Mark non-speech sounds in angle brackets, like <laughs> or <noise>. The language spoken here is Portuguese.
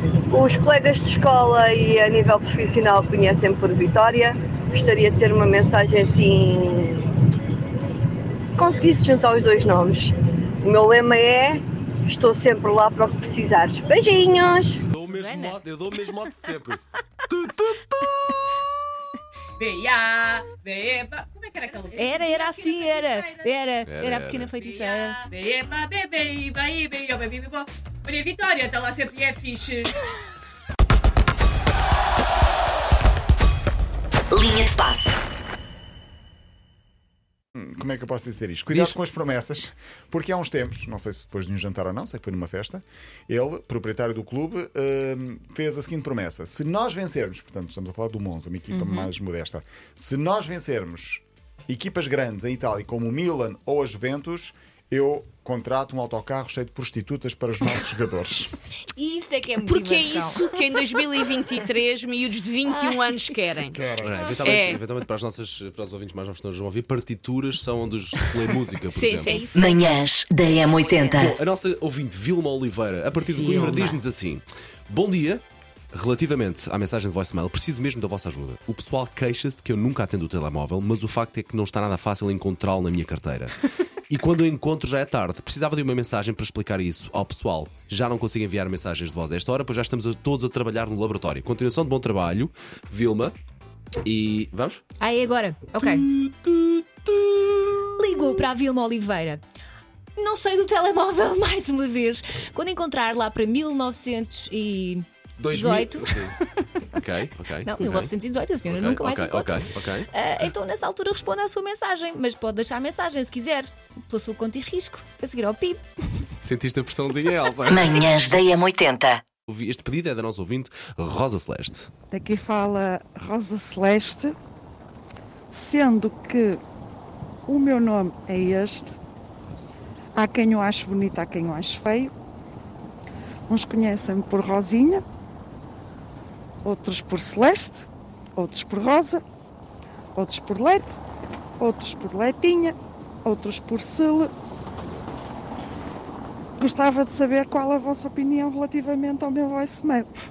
os colegas de escola e a nível profissional conhecem por Vitória. Gostaria de ter uma mensagem assim. conseguisse juntar os dois nomes. O meu lema é: estou sempre lá para o que precisares. Beijinhos! o mesmo modo, eu dou o mesmo modo de <laughs> sempre. Beia, beba. Como é que era aquela música? Era, era assim, era. Era, era, Era, a pequena era. feiticeira. Beba, beba, iba, iba, iba, iba, iba. Maria Vitória, está lá sempre e é fixe. Linha de passe. Hum, Como é que eu posso dizer isto? Cuidado com as promessas, porque há uns tempos, não sei se depois de um jantar ou não, sei que foi numa festa, ele, proprietário do clube, hum, fez a seguinte promessa: se nós vencermos, portanto, estamos a falar do Monza, uma equipa Uhum. mais modesta, se nós vencermos equipas grandes em Itália, como o Milan ou a Juventus, eu contrato um autocarro cheio de prostitutas para os nossos jogadores. Isso é que é motivação. Porque é isso que em 2023 miúdos de 21 anos querem. Ora, eventualmente, É. eventualmente para, os nossos, para os ouvintes mais novos que vão ouvir, partituras são onde os- se lê música, por Sim, exemplo. sim, isso. Manhãs da M80. Bom, a nossa ouvinte Vilma Oliveira, a partir do Vilma. Coimbra, diz-nos assim: Bom dia. Relativamente à mensagem de voicemail, preciso mesmo da vossa ajuda. O pessoal queixa-se de que eu nunca atendo o telemóvel, mas o facto é que não está nada fácil encontrá-lo na minha carteira. E quando o encontro já é tarde, precisava de uma mensagem para explicar isso ao pessoal. Já não consigo enviar mensagens de voz a esta hora, pois já estamos a- todos a trabalhar no laboratório. Continuação de bom trabalho, Vilma. E vamos? Aí agora, ok. Ligou para a Vilma Oliveira. Não sei do telemóvel <laughs> mais uma vez. Quando encontrar lá para 1918. 2000. Sim. ok, ok. Não, ok. 1918, a senhora Ok, nunca mais ok, encontra. ok, ok. Ah, então, nessa altura, responde à sua mensagem, mas pode deixar mensagem se quiser, pela sua conta e risco, a seguir ao PIB. Sentiste a pressãozinha, Elsa? Manhãs da M80. Este pedido é da nossa ouvinte Rosa Celeste. Daqui fala Rosa Celeste, sendo que o meu nome é este. Há quem o ache bonito, há quem o ache feio. Uns conhecem por Rosinha, outros por Celeste, outros por Rosa, outros por Lete, outros por Letinha, outros por Sele. Gostava de saber qual a vossa opinião relativamente ao meu voicemail.